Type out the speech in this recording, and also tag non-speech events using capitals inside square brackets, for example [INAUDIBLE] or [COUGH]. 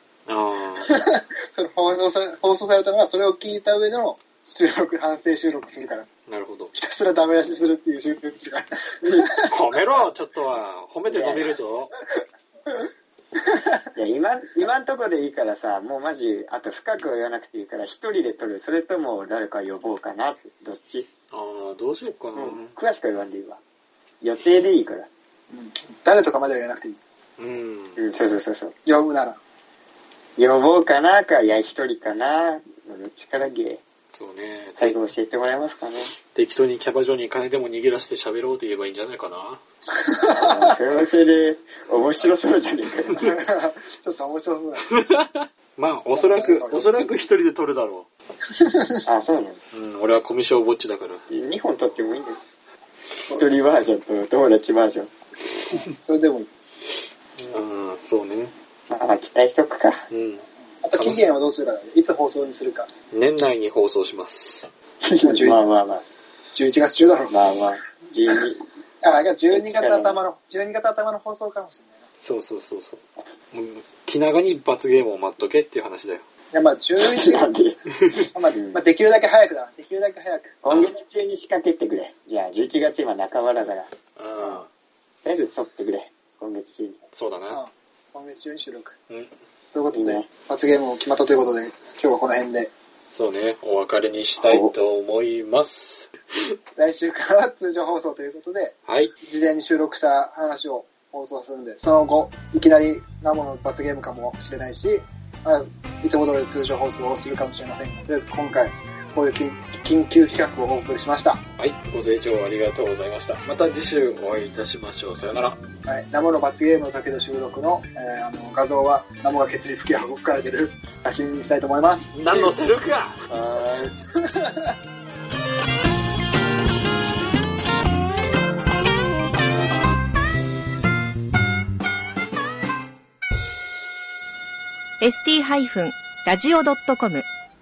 あその放送さ、放送されたのは、それを聞いた上での収録、反省収録するから。あ、なるほど。ひたすらダメ出しするっていう収録するから。褒めろ、ちょっとは。褒めて伸びるぞ。いや今今んとこでいいからさもうマジあと深くは言わなくていいから一人で撮るそれとも誰か呼ぼうかなってどっち、ああ、どうしようかな。うん、詳しくは言わんでいいわ予定でいいからうん [LAUGHS] 誰とかまでは言わなくていい。うん。うんそうそうそうそう呼ぶな [LAUGHS] ら。呼ぼうかなかいや一人かなどっちからゲそうね。最後教えてもらえますかね適当にキャバ嬢に金でも逃げ出して喋ろうと言えばいいんじゃないかな。あーそれはそれで面白そうじゃねえかよちょっと面白そうだ。まあ、おそらく、おそらく一人で撮るだろあそうなのう。うん、俺はコミュ障ぼっちだから。 2本撮ってもいいんだよ一人バージョンと友達バージョンそれでもいい。うん、そうね。まあ期待しとくかうん。あと期限はどうするかだね。いつ放送にするか。年内に放送します。もう11まあまあまあ11月中だろう。まあまあ12あ、じゃあ12月頭の、12月頭の放送かもしれないな。そうそうそうそう。うん気長に罰ゲームを待っとけっていう話だよ。いや、まあ11なんで月、 [LAUGHS] まあ、まあ、できるだけ早くだな。できるだけ早く。今月中に仕掛けてくれ。じゃあ、11月今半ばだから、うとん。りあえず取ってくれ。今月中に。そうだうんな。。今月中に収録。うん。ということいいでね、罰ゲームも決まったということで、今日はこの辺で。そうね。お別れにしたいと思います。来週からは通常放送ということで、はい。事前に収録した話を放送するんで、その後、いきなりナモの罰ゲームかもしれないし、あいつも通り通常放送をするかもしれませんが、とりあえず今回、こういう緊緊急企画をお送りしました。はい、ご清聴ありがとうございました。また次週お会いいたしましょう。さよなら。はい、ナモの罰ゲームの時の収録の,、えーあの画像はナモが血に吹き運ぶから出る写真にしたいと思います。何のせるかはーい。 ST-radio.com